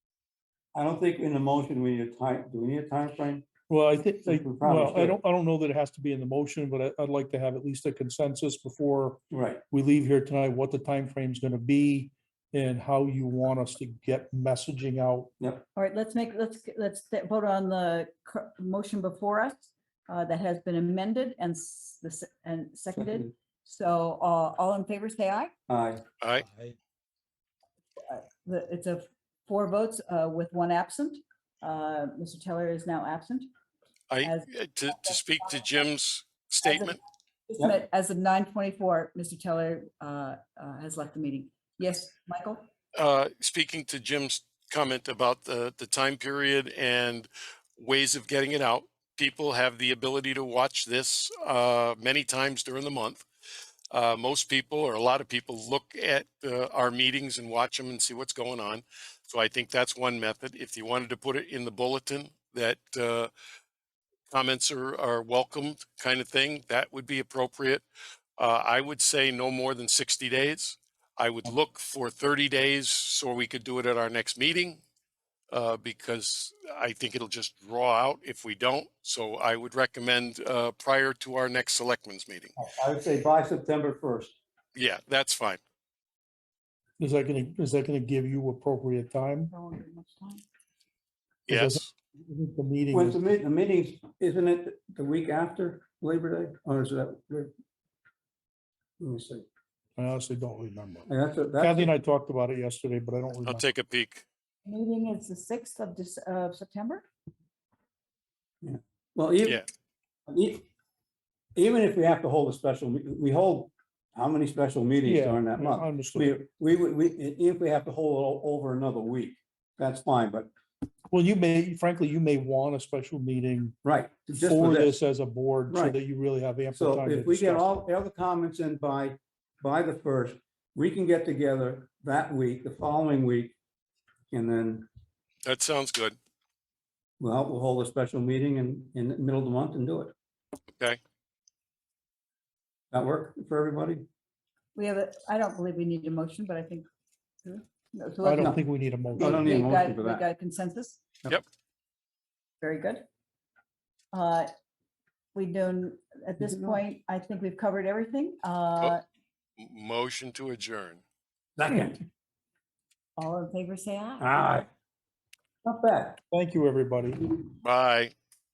I don't think in the motion, we need a time, do we need a timeframe? Well, I think, Think I- we probably well, I should. don't, I don't know that it has to be in the motion, but I, I'd like to have at least a consensus before Right, we leave here tonight, what the timeframe's gonna be and how you want us to get messaging out. All right, let's make, let's, let's th- vote on the cur- motion before us uh, that has been amended and s- the se- and seconded. So uh, all in favor, say aye. aye, Aye. The- It's a four votes uh, with one absent. Uh, Mr. Teller is now absent. I, uh, As- to, to speak to Jim's statement, Just Yep. met- As of 9:24, Mr. Teller uh, uh, has left the meeting. Yes, Michael? uh, speaking to Jim's comment about the, the time period and ways of getting it out. People have the ability to watch this, uh, many times during the month. Uh, most people, or a lot of people, look at, uh, our meetings and watch them and see what's going on. So I think that's one method. If you wanted to put it in the bulletin that, uh, comments are, are welcomed kind of thing, that would be appropriate. Uh, I would say no more than sixty days. I would look for 30 days so we could do it at our next meeting. Uh, because I think it'll just draw out if we don't. So I would recommend, uh, prior to our next selectmen's meeting. I would say by September first. Yeah, that's fine. Is that gonna, is that gonna give you appropriate time? No one gave much time. It doesn't- Yes. I think The meeting With the is, meet, the meetings, isn't it the week after Labor Day, or is that? Let me see, I honestly don't remember. and that's, a- Kathy that's, and I talked about it yesterday, but I don't I'll remember. take a peek. Meeting is the 6th of Dec- of September? well, even, Yeah. e- even if we have to hold a special, we, we hold, how many special meetings Yeah, during that month? I understood. We, we, would- we, if we have to hold it o- over another week, that's fine, but, Well, you may, frankly, you may want a special meeting right. just for this. this as a board so Right. that you really have ample So time to if we get discuss. all, all the comments in by, by the first, we can get together that week, the following week. And then, That sounds good. well, we'll hold a special meeting in, in the middle of the month and do it. Okay. That work for everybody? We have, a. I don't believe we need a motion, but I think. No, so I let's- don't think we need a I motion. don't need a We've motion got, for we've that. got a consensus? Yep. Very good. Uh, We don't, at this Moving on. point, I think we've covered everything. Uh, M- Motion to adjourn. Second. All in favor, say aye. Aye. Not bad. Thank you, everybody. Bye.